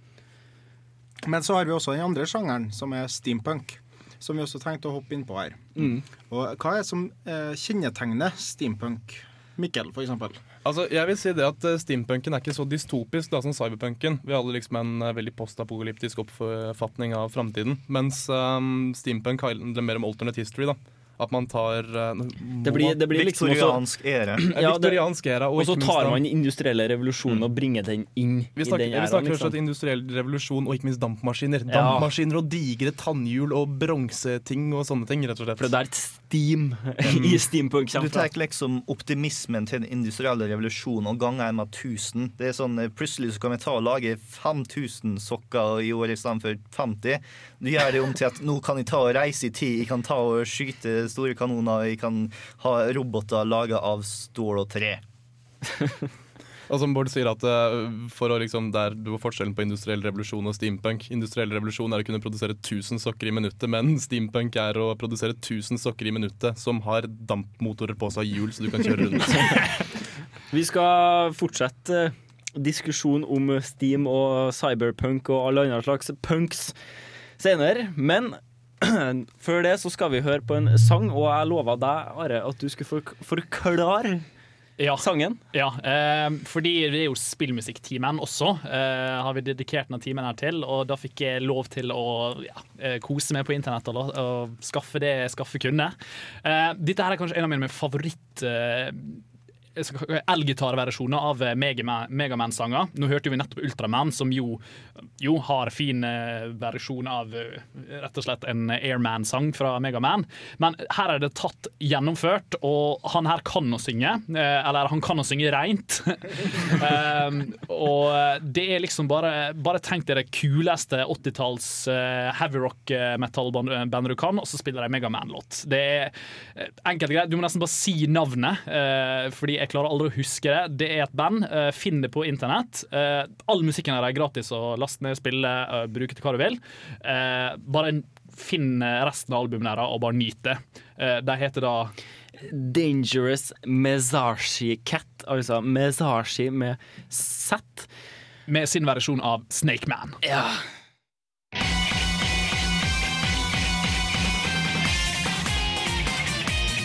Men så har vi også den andre sjangeren, som er steampunk. Som vi også trengte å hoppe inn på her. Mm. Og hva er det som eh, kjennetegner steampunk? Mikkel, eksempel. Altså, jeg vil si det at eh, Steampunken er ikke så dystopisk da, som cyberpunken. Vi hadde liksom en eh, veldig postapokalyptisk oppfatning av framtiden. Mens um, steampunk handler mer om alternate history. da At man tar uh, Det blir, det blir liksom Viktoriansk ære. Ja, viktoriansk ære Og så tar man den industrielle revolusjonen og bringer den inn Vi i snakker, æraen. vi snakker først Liksom. industriell revolusjon og ikke minst dampmaskiner. Ja. Dampmaskiner og digre tannhjul og bronseting og sånne ting. rett og slett. For det er et steam i steampunk Du kommer fra. tar liksom optimismen til den industrielle revolusjonen og ganger den med 1000. Det er sånn, eh, Plutselig så kan vi ta og lage 5000 sokker i år istedenfor 50. Du gjør det om til at nå kan jeg ta og reise i tid, jeg kan ta og skyte store kanoner, jeg kan ha roboter laga av stål og tre. Og som Bård sier at eh, for å liksom, Der du har forskjellen på industriell revolusjon og steampunk. Industriell revolusjon er å kunne produsere 1000 sokker i minuttet, men steampunk er å produsere 1000 sokker i minuttet som har dampmotorer på seg og hjul, så du kan kjøre rundt. Vi skal fortsette eh, diskusjon om Steam og cyberpunk og alle andre slags punks senere, men før det så skal vi høre på en sang, og jeg lova deg, Are, at du skulle fork- forklare sangen. Ja, eh, fordi det er jo spillmusikktimen også, eh, har vi dedikert denne timen her til. Og da fikk jeg lov til å ja, eh, kose meg på internett og, og skaffe det jeg skaffe kunne. Eh, dette her er kanskje en av mine favoritt... Eh, elgitarversjoner av eh, Megaman- Megaman-sanger. Nå hørte vi nettopp Ultraman, som jo, jo har fin eh, versjon av eh, rett og slett en Airman-sang fra Megaman. Men her er det tatt gjennomført, og han her kan å synge. Eller han kan å synge reint. um, og det er liksom bare Bare tenk deg det kuleste 80-talls eh, heavy rock metal-bandet du kan, og så spiller de Megaman-låt. Det er enkelte enkelt greit. Du må nesten bare si navnet, fordi jeg klarer aldri å huske det. Det er et band. Uh, Finn det på internett. Uh, All musikken her er gratis å laste ned, spille, uh, bruke til hva du vil. Bare finn resten av albumene her og bare nyt det. De heter da Dangerous Mezashi Cat, altså Mezashi med Z. Med sin versjon av Snake Man. Ja.